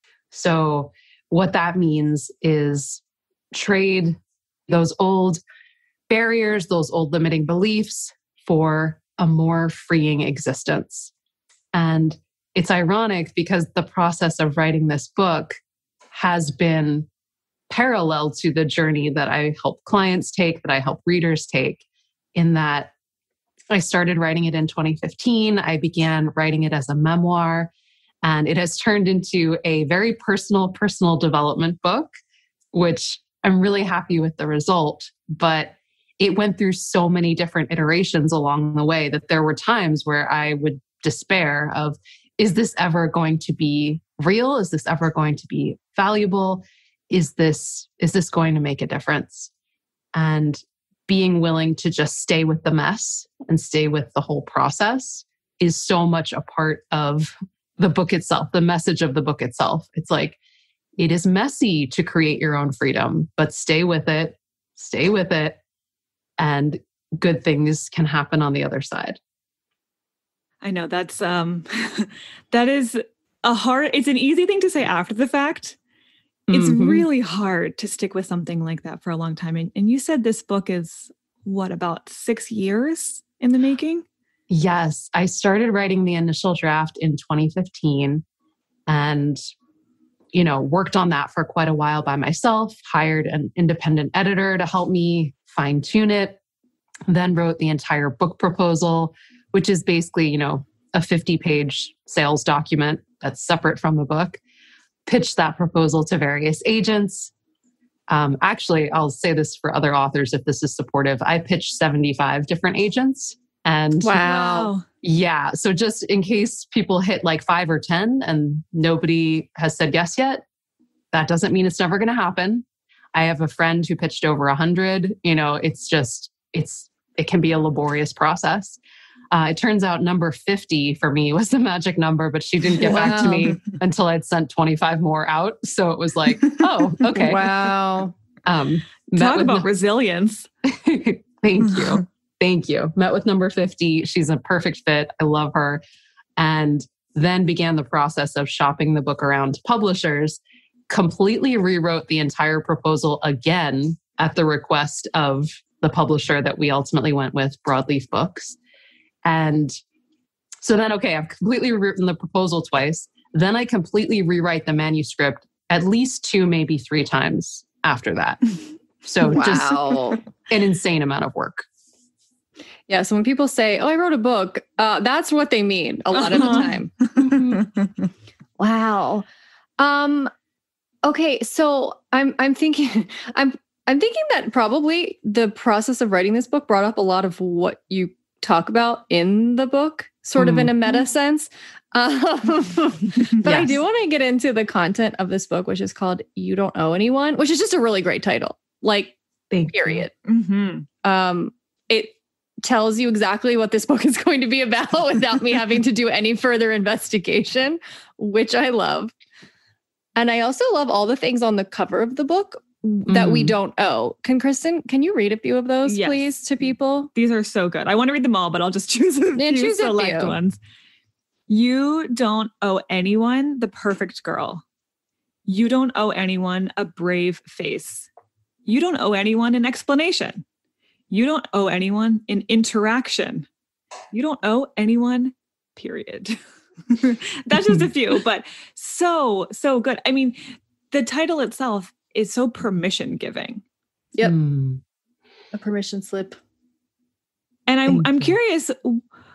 So, what that means is trade those old barriers, those old limiting beliefs for a more freeing existence. And it's ironic because the process of writing this book has been parallel to the journey that I help clients take, that I help readers take, in that I started writing it in 2015. I began writing it as a memoir, and it has turned into a very personal, personal development book, which I'm really happy with the result. But it went through so many different iterations along the way that there were times where I would despair of, is this ever going to be real? Is this ever going to be valuable? Is this is this going to make a difference? And being willing to just stay with the mess and stay with the whole process is so much a part of the book itself, the message of the book itself. It's like it is messy to create your own freedom, but stay with it, stay with it, and good things can happen on the other side. I know that's um that is a hard it's an easy thing to say after the fact. It's Mhm. really hard to stick with something like that for a long time. And, and you said this book is what about six years in the making? Yes, I started writing the initial draft in 2015 and you know, worked on that for quite a while by myself, hired an independent editor to help me fine tune it, then wrote the entire book proposal, which is basically, you know, a 50 page sales document that's separate from the book. Pitched that proposal to various agents. Um, actually, I'll say this for other authors if this is supportive. I pitched 75 different agents. And Wow. yeah. So just in case people hit like five or 10 and nobody has said yes yet, that doesn't mean it's never going to happen. I have a friend who pitched over 100. You know, it's just, it's, it can be a laborious process. Uh, it turns out number 50 for me was the magic number, but she didn't get back to me until I'd sent 25 more out. So it was like, oh, okay. Wow. Um, Talk about resilience. Thank you. Thank you. Met with number 50. She's a perfect fit. I love her. And then began the process of shopping the book around to publishers, completely rewrote the entire proposal again at the request of the publisher that we ultimately went with, Broadleaf Books. And so then, okay, I've completely rewritten the proposal twice. Then I completely rewrite the manuscript at least two, maybe three times after that. So just an insane amount of work. Yeah. So when people say, "Oh, I wrote a book," uh, that's what they mean a lot of the Uh-huh. time. Wow. Um. Okay. So I'm I'm thinking I'm I'm thinking that probably the process of writing this book brought up a lot of what you talk about in the book, sort of in a meta sense. Um, but I do want to get into the content of this book, which is called "You Don't Owe Anyone," which is just a really great title. Like, Thank period. hmm um, it tells you exactly what this book is going to be about without me having to do any further investigation, which I love. And I also love all the things on the cover of the book that we Mm. don't owe. Can Kristen, can you read a few of those, Yes. please, to people? These are so good. I want to read them all, but I'll just choose a Yeah, few choose select few. ones. You don't owe anyone the perfect girl. You don't owe anyone a brave face. You don't owe anyone an explanation. You don't owe anyone an interaction. You don't owe anyone, period. That's just a few, but so, so good. I mean, the title itself is so permission giving. Yep. Mm. A permission slip. And I'm I'm curious